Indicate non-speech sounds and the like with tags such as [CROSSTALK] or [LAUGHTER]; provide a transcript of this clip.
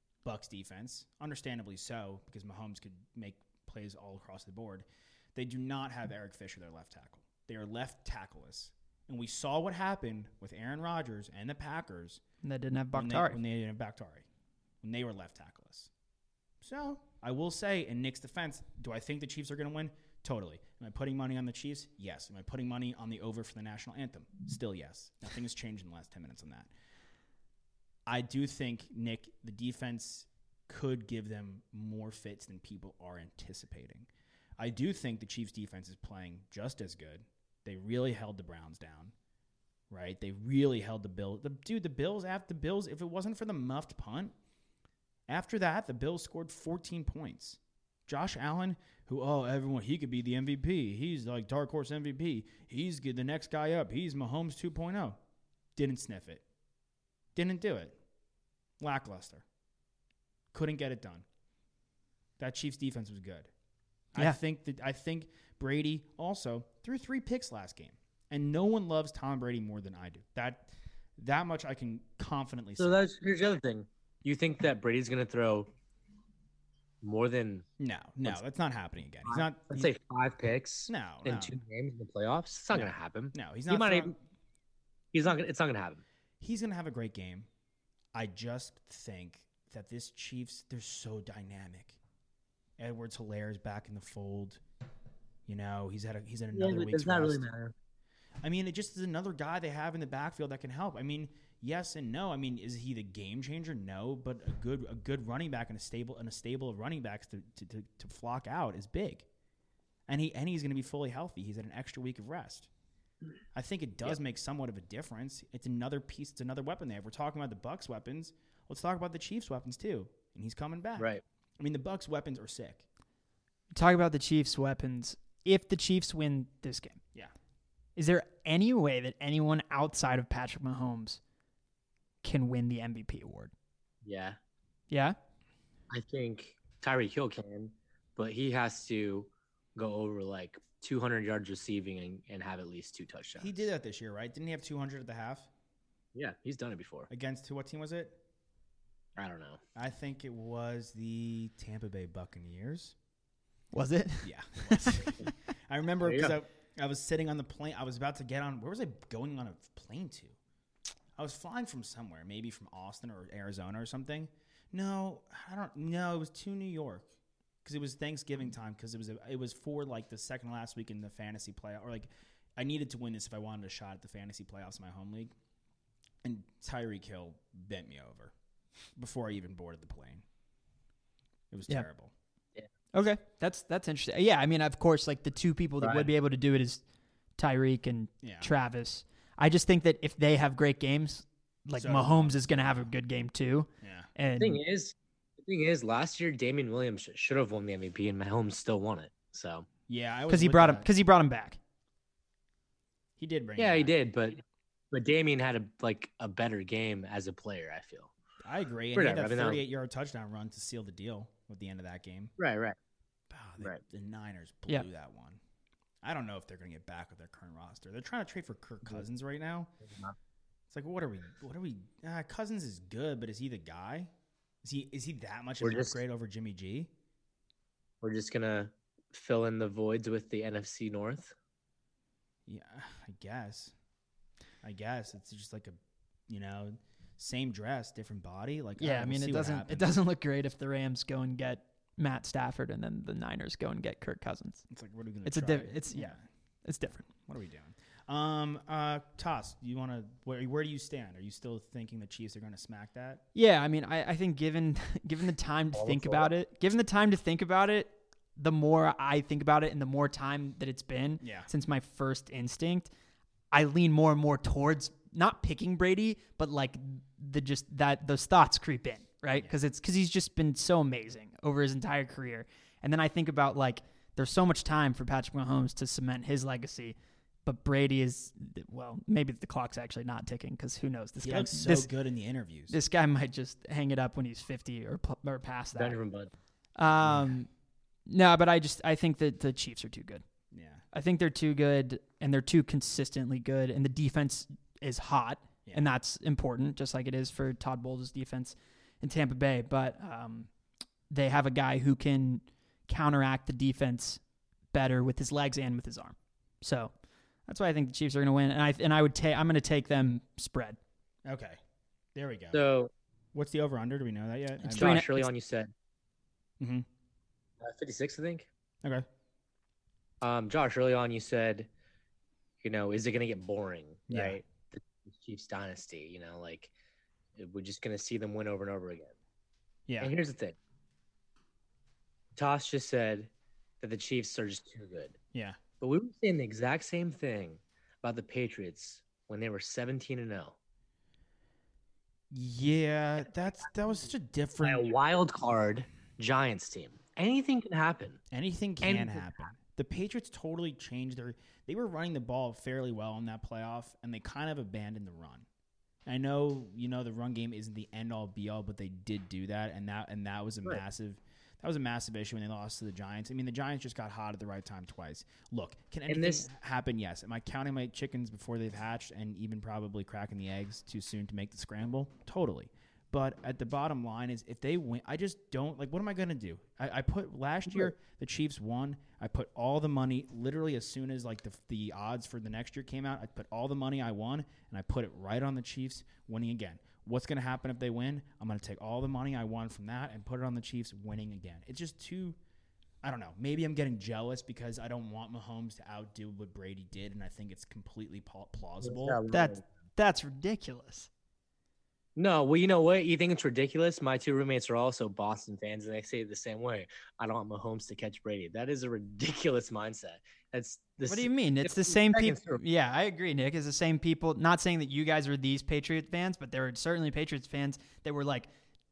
Bucks defense, understandably so because Mahomes could make plays all across the board. They do not have Eric Fisher, their left tackle. They are left tackleless. And we saw what happened with Aaron Rodgers and the Packers and they didn't have when they- Bakhtari. When they didn't have Bakhtari. When they were left tackleless. So I will say, in Nick's defense, do I think the Chiefs are going to win? Totally. Am I putting money on the Chiefs? Yes. Am I putting money on the over for the national anthem? Still yes. Nothing has changed in the last 10 minutes on that. I do think, Nick, the defense could give them more fits than people are anticipating. I do think the Chiefs defense is playing just as good. They really held the Browns down right? They really held the Bills. The, dude, the Bills after the Bills, if it wasn't for the muffed punt, after that, the Bills scored 14 points. Josh Allen, who oh everyone, he could be the MVP. He's like dark horse MVP. He's good- the next guy up. He's Mahomes 2.0. Didn't sniff it. Didn't do it. Lackluster. Couldn't get it done. That Chiefs defense was good. I Yeah. think that I think Brady also threw three picks last game, and no one loves Tom Brady more than I do. That that much I can confidently So say. that's here's the other thing. You think that Brady's gonna throw more than no, no, Let's- that's not happening again. He's not. let's he- say five picks no, in no. two games in the playoffs? It's not gonna happen. No, he's He not. might throw- even- He's not gonna. It's not gonna happen. he's gonna have a great game. I just think that this Chiefs they're so dynamic. Edwards Hilaire is back in the fold. You know he's had a, he's had another week's rest. matter. I mean, it just is another guy they have in the backfield that can help. I mean, yes and no. I mean, is he the game changer? No, but a good a good running back and a stable and a stable of running backs to to, to, to flock out is big. And he and he's going to be fully healthy. He's had an extra week of rest. I think it does make somewhat of a difference. It's another piece. It's another weapon they have. We're talking about the Bucks weapons. Let's talk about the Chiefs weapons too. And he's coming back. Right. I mean, the Bucks weapons are sick. Talk about the Chiefs' weapons. If the Chiefs win this game, Yeah. is there any way that anyone outside of Patrick Mahomes can win the MVP award? Yeah. Yeah, I think Tyreek Hill can, but he has to go over like 200 yards receiving and, and have at least two touchdowns. He did that this year, right? Didn't he have 200 at the half Yeah, he's done it before. against who? What team was it? I don't know. I think it was the Tampa Bay Buccaneers. was it? [LAUGHS] [LAUGHS] Yeah. it was. I remember There you because I, I go. was sitting on the plane. I was about to get on. Where was I going on a plane to? I was flying from somewhere, maybe from Austin or Arizona or something. No, I don't. No, it was to New York because it was Thanksgiving time. Because it was a, it was for like the second last week in the fantasy playoff, or like I needed to win this if I wanted a shot at the fantasy playoffs in my home league. And Tyreek Hill bent me over before I even boarded the plane. It was Yeah. terrible. Okay, that's that's interesting. Yeah, I mean, of course, like the two people that would be able to do it is Tyreek and Yeah. Travis. I just think that if they have great games, like So do Mahomes is going to have a good game too. Yeah. And thing is, the thing is, last year Damian Williams sh- should have won the MVP, and Mahomes still won it. So Yeah, I was because he with brought him, that. because he brought him back. he did bring. yeah, him he back. did, but but Damian had a like a better game as a player. I feel I agree. And he Whatever, had I that mean, that was- 38 yard touchdown run to seal the deal with the end of that game. right, right. Wow, the, Right. the Niners blew Yeah. that one. I don't know if they're going to get back with their current roster. They're trying to trade for Kirk Cousins right now. It's like, what are we? What are we? Uh, Cousins is good, but is he the guy? Is he is he that much of We're an just- upgrade over Jimmy G? We're just gonna fill in the voids with the NFC North. Yeah, [SIGHS] I guess. I guess it's just like a, you know, same dress, different body. Like, Yeah, alright, I we'll mean, see it what doesn't it happens. doesn't look great if the Rams go and get Matt Stafford and then the Niners go and get Kirk Cousins. It's like, what are we going to? It's a diff- it's yeah, it's different. What are we doing? Um, uh, Toss, you want to where, where do you stand? Are you still thinking the Chiefs are going to smack that? Yeah, I mean, I, I think given [LAUGHS] given the time Oh, to think about it, given the time to think about it, the more I think about it, and the more time that it's been Yeah. since my first instinct, I lean more and more towards not picking Brady, but like the just that those thoughts creep in, right? Because it's because he's just been so amazing over his entire career, and then I think about like there's so much time for Patrick Mahomes to cement his legacy. But Brady is well, maybe the clock's actually not ticking because who knows? This He guy, looks so this, good in the interviews. this guy [LAUGHS] might just hang it up when he's 50 or pl- or past that. Benjamin Bud. Um, no, but I just I think that the Chiefs are too good. yeah, I think they're too good and they're too consistently good, and the defense is hot, and that's important, just like it is for Todd Bowles' defense in Tampa Bay. But um, they have a guy who can counteract the defense better with his legs and with his arm. So that's why I think the Chiefs are going to win, and I and I would take I'm going to take them spread. Okay, there we go. So What's the over under? Do we know that yet? It's I three and a- Josh, early on you said Mhm. uh, 56, I think. Okay. Um, Josh, early on you said, you know, is it going to get boring? Yeah. Right, the Chiefs dynasty. You know, like we're just going to see them win over and over again. Yeah, And here's the thing. Toss just said that the Chiefs are just too good. yeah, But we were saying the exact same thing about the Patriots when they were 17 and oh. 0. yeah. That's that was such a By a different. wild card Giants team. Anything can happen. Anything can Anything happen. The Patriots totally changed their. They were running the ball fairly well in that playoff, and they kind of abandoned the run. I know, you know, the run game isn't the end all be all, but they did do that, and that and that was a massive. That was a massive issue when they lost to the Giants. I mean, the Giants just got hot at the right time twice. Look, can anything this- happen? Yes. Am I counting my chickens before they've hatched and even probably cracking the eggs too soon to make the scramble? Totally. But at the bottom line is if they win, I just don't like. What am I going to do? I, I put last year the Chiefs won. I put all the money literally as soon as like the the odds for the next year came out. I put all the money I won and I put it right on the Chiefs winning again. What's going to happen if they win? I'm going to take all the money I won from that and put it on the Chiefs winning again. It's just too. I don't know. Maybe I'm getting jealous because I don't want Mahomes to outdo what Brady did, and I think it's completely pa- plausible. That that's ridiculous. No, well, you know what? You think it's ridiculous? My two roommates are also Boston fans, and they say it the same way. I don't want Mahomes to catch Brady. That is a ridiculous mindset. That's this. What do you mean? It's the it's same second people. serve. Yeah, I agree, Nick. It's the same people. Not saying that you guys were these Patriot fans, but there were certainly Patriots fans that were like,